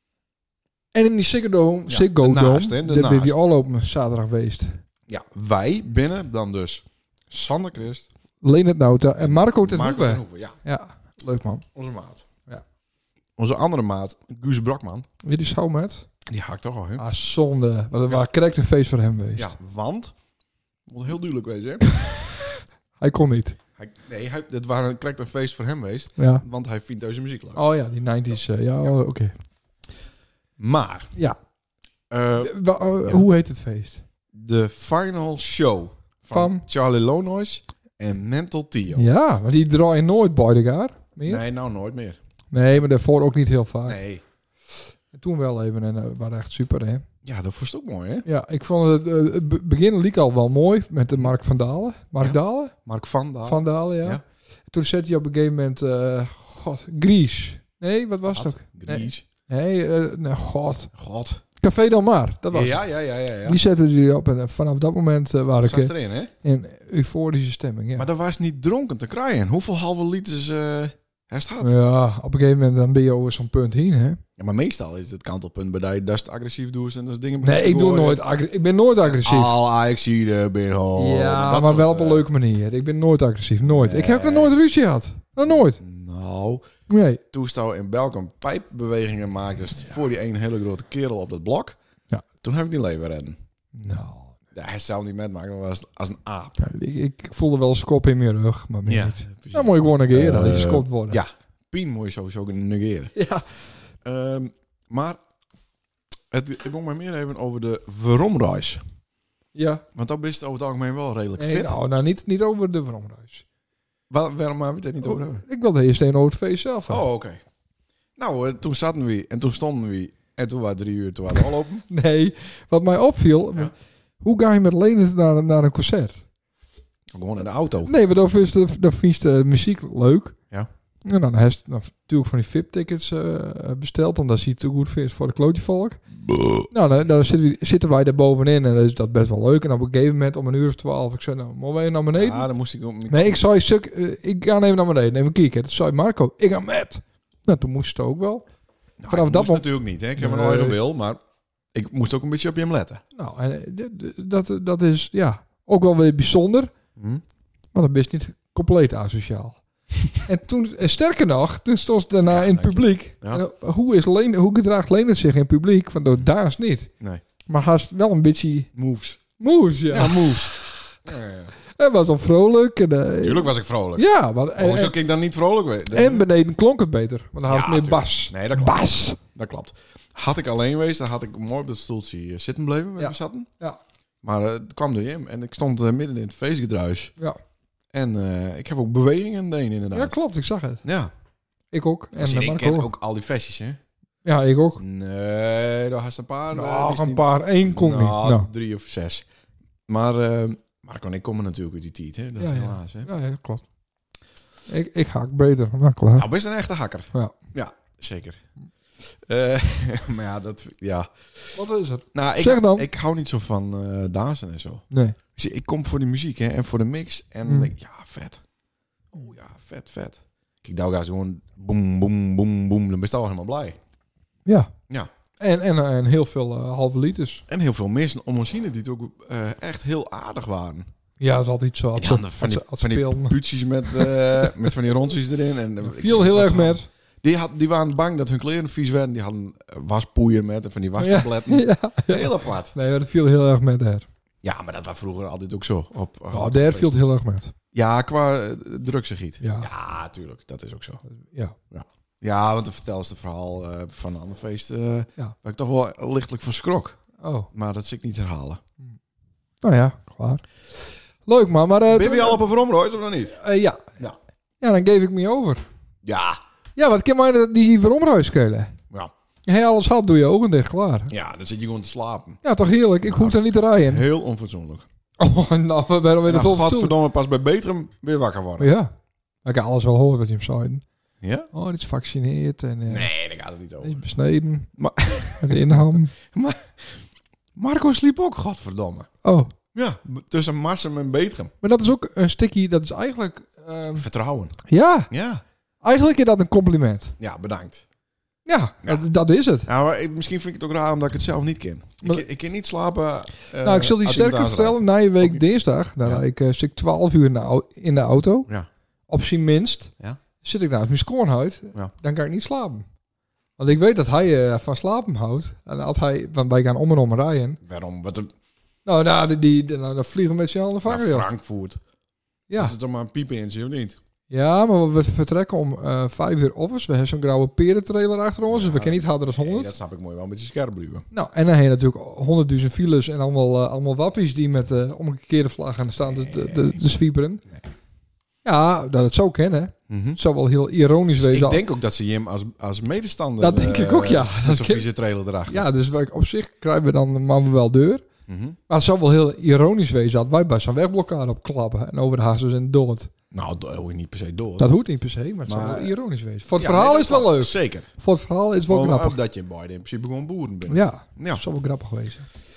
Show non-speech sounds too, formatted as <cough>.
En in die Ziggo Dome, Ja, Ziggo daarnaast, Dome, hè, daar ben daarnaast. je al op zaterdag geweest. Ja, wij binnen dan dus Sander Christ. Leonard Nauta en Marco ten Marco ten Hoeven. Hoeven, Ja, Ja, leuk man. onze maat. Ja. Onze andere maat, Guus Brakman, Wie die zou met? die haakt toch al, hè? Ah, zonde. Wat een Ja. waar correct een feest voor hem geweest. Ja, want... Moet heel duidelijk wezen, hè? Hij kon niet. Hij, nee, hij, dit waren, krijgt een feest voor hem geweest. Ja. Want hij vindt deze muziek leuk. Oh ja, die 90s. eh, ja, oh, oké. Maar... Ja. eh, Eh, wa- eh, Ja. Hoe heet het feest? de final show van, Van? Charlie Lonois en Mental Tio. Ja, want die draaien nooit bij elkaar. Meer? Nee. Nee, nou nooit meer. maar daarvoor ook niet heel vaak. Nee. Toen wel even en eh, waren echt super, hè? Ja, dat was ook mooi, hè? Ja, ik vond het, eh, het be- begin liep al wel mooi met de Mark van Dalen. Mark Ja. Dalen? Mark van Daal. Van Dalen, ja. Ja. Toen zette hij op een gegeven moment, eh, god, Gries. Nee, wat was het ook? Dries. Nee, eh nou, god. God. Café Del Mar, dat was Ja, ja, ja, ja. ja. het. Die zetten die op en eh, vanaf dat moment eh waren Dat ik eh, zat erin, hè? in euforische stemming, ja. Maar dat was niet dronken te krijgen. Hoeveel halve liters eh hij staat? ja, op een gegeven moment dan ben je over zo'n punt heen, hè? Ja, maar meestal is het kantelpunt bij dat je dat agressief doet en dat dingen Nee, ik doe nooit aggra- ik ben nooit agressief. Al ah, Ajax hier ben ja, maar wel op een leuke manier. Ik ben nooit agressief, nooit. Ik heb nog eh, Nee. nooit ruzie gehad. Nog nooit. Nou, Nee. toestel in Belkom pijpbewegingen maakte voor die een hele grote kerel op dat blok. Ja. Toen heb ik die leven redden. Nou, Ja, hij zou hem niet metmaken, maar was als een aap. Ja, ik, ik voelde wel schop in mijn rug, maar meer niet. precies. Dan moet je gewoon negeren dat je Eh, geschopt wordt. ja. Pien moet je sowieso kunnen negeren. <laughs> Ja. Ehm, maar het ik ging maar meer even over de veromreis. ja. Want dat is het over het algemeen wel redelijk Nee, fit. nou, nou niet, niet over de Vromruis. Wa- waarom hebben we het dit niet over? hebben? Ik wilde eerst een over het feest zelf. hebben. <laughs> Oh, oké. Nou, eh, toen zaten we en toen stonden we. En toen waren drie uur, toen waren we al open. Nee, wat mij opviel... Ja. Hoe ga je met Lenert naar, naar een concert? Gewoon in de auto. Nee, maar dan vind je de, dan vind je de muziek leuk. Ja. En dan heb je dan natuurlijk van die VIP-tickets eh, besteld. Omdat ze het te goed vindt voor de klootjevolk. Nou, dan, dan zitten, we- zitten wij daar bovenin. En dan is dat best wel leuk. En op een gegeven moment om een uur of twaalf... Ik zei, nou, mogen wij naar beneden? Ah, dan moest ik... ook- Nee, ik zei, stuk, eh, ik ga even naar beneden, even kijken. Toen zei Marco, ik ga met. Nou, toen moest het ook wel. Nou, Vanaf ik dat moest moment- natuurlijk niet. Hè? Ik heb Nee. mijn eigen wil, maar ik moest ook een beetje op je hem letten. Nou, en eh, dit- dit- dat, dat is ja, ook wel weer bijzonder, Hm? maar dat is niet <laughs> compleet asociaal. en toen, en sterker nog, toen stond ze daarna Ja, in het dank je. publiek. Ja. En, eh, Hoe, is Leen, hoe gedraagt Leenert zich in het publiek? Want door daar is niet. Nee. Maar haast wel een beetje Moves. moes, ja. Ja, <laughs> moves. Ja, ja. En was dan vrolijk. En, eh, Tuurlijk was ik vrolijk. Ja, maar, en, Hoezo en, kan ik dan niet vrolijk weer? en beneden klonk het beter, want dan had het Ja, meer tuurlijk. bas. Nee, dat klopt. Bas! Dat klopt. Had ik alleen geweest, dan had ik mooi op dat stoeltje eh, zitten blijven waar Ja. we zaten. Ja. Maar eh, het kwam door hem en ik stond eh, midden in het feestgedruis. Ja. En eh, ik heb ook bewegingen deen inderdaad. Ja, klopt, ik zag het. Ja. Ik ook. En Zie, eh, ik Marco ken ook. ook al die festjes, hè? Ja, ik ook. Nee, daar had een paar. eh, die Nou, Nog is Nou, een niet- paar. één kon Nou, niet. Nou. drie of zes. Maar eh, Marco en ik komen natuurlijk uit die tiet, hè? Dat Ja, is ja. helaas, hè? Ja, ja, klopt. Ik, ik haak beter. Nou, klaar. Nou, best een echte hakker. Ja. ja. Zeker. Eh, <laughs> maar ja, dat... Ja. Wat is het? Nou, ik, Zeg dan. ik hou niet zo van eh dansen en zo. Nee. Dus ik kom voor de muziek hè, en voor de mix. En dan Mm. denk ik, ja, vet. Oh ja, vet, vet. Kijk, daar gaat gewoon boem, boem, boem, boem. Dan ben je al helemaal blij. Ja. Ja. En, en, en heel veel eh, halve liters. En heel veel mensen om ons heen die het ook eh, echt heel aardig waren. Ja, dat is altijd iets zo. Als, Ja, ze- dan als, van die- ze- als van die spelen. Puutjes met, <laughs> eh, met van die rondjes erin. En, Dat ik viel weet heel niet erg wat ze hadden. met. Die, had, die waren bang dat hun kleren vies werden. Die hadden eh, waspoeier met en van die wastabletten. <laughs> Ja, ja. Heel apart. Nee, maar dat viel heel erg met der. Ja, maar dat was vroeger altijd ook zo. Op, Oh, op der feesten. viel het heel erg met. Ja, qua eh, drugsgegiet. Ja. ja, tuurlijk. Dat is ook zo. Ja. Ja, want dan vertel ze het verhaal eh, van een ander feest. eh, Ja. Waar ik toch wel lichtelijk van schrok. Oh, Maar dat zit ik niet herhalen. nou ja, klaar. Leuk man, maar... eh, ben toen- je al op een veromrooid of nog niet? eh, ja. Ja. Ja, dan geef ik me over. Ja. Ja, wat kan mij dat- die veromruis schelen? Ja. Hij alles had, doe je ogen dicht, klaar. ja, dan zit je gewoon te slapen. Ja, toch heerlijk. Ik hoef er niet te rijden. Heel onfatsoenlijk. Oh, <laughs> nou, we zijn weer de Nou, golf toe. godverdomme, pas bij Betrum weer wakker worden. Ja. Ik kan alles wel horen wat je hem zei. Ja? Oh, dit is vaccineerd en eh Nee, daar gaat het niet dit is over. besneden. Maar- <laughs> Met de inham. Marco sliep ook, godverdomme. Oh, Ja, b- tussen Marsum en Betrum. maar dat is ook een stukje, dat is eigenlijk... ehm, Vertrouwen. ja, Ja. eigenlijk is dat een compliment. Ja, bedankt. Ja, Ja. Dat, dat is het. Ja, maar ik- misschien vind ik het ook raar omdat ik het zelf niet ken. Ik, Maar- ken- ik ken niet slapen. eh, nou, ik zal die als ik sterker thuis vertellen. rijd. Na je week Oké. dinsdag, daar Ja. rijd ik eh, stuk 12 uur in de, au- in de auto. Ja. Op zijn minst. Ja. Zit ik naast mijn schoonheid. Ja. Dan kan ik niet slapen. Want ik weet dat hij eh, van slapen houdt. En als hij, want wij gaan om en om rijden. Waarom? Wat een Nou, nou, die, die, die- nou, dan vliegen we met z'n allen de naar vangrail. Frankfurt. Ja. Is het dan maar een piepen in, of niet? ja, maar we vertrekken om eh, vijf uur offers. We hebben zo'n grauwe perentrailer achter ons. Dus we Ja. kunnen niet harder dan 100. Nee, dat snap ik mooi wel, een beetje scherp blijven. Nou, en dan heb je natuurlijk honderdduizend files en allemaal, eh, allemaal wappies die met eh, omgekeerde vlaggen staan te, te, te, te zwieperen. Nee. Mhm. Ja, dat het zo kennen. Het zou wel heel ironisch Dus wezen. ik denk ook dat ze hem als, als medestander... Dat denk eh, ik ook, ja. Met Dat zo'n ken- vieze trailer erachter. Ja, dus wij- op zich krijgen we dan maar wel deur. Mhm. Maar het zou wel heel ironisch wezen dat wij bij zo'n wegblokkade op klappen en over de hazes en dood. Nou, daar hoor je niet per se door. Dat hoeft niet per se, maar het zou Maar- wel ironisch wezen. Voor het Ja, verhaal nee, is het wel klopt. leuk. Zeker. Voor het verhaal is het wel Gewoon grappig. dat je in Biden in principe gewoon boeren bent. Ja, Ja. dat zou wel grappig wezen.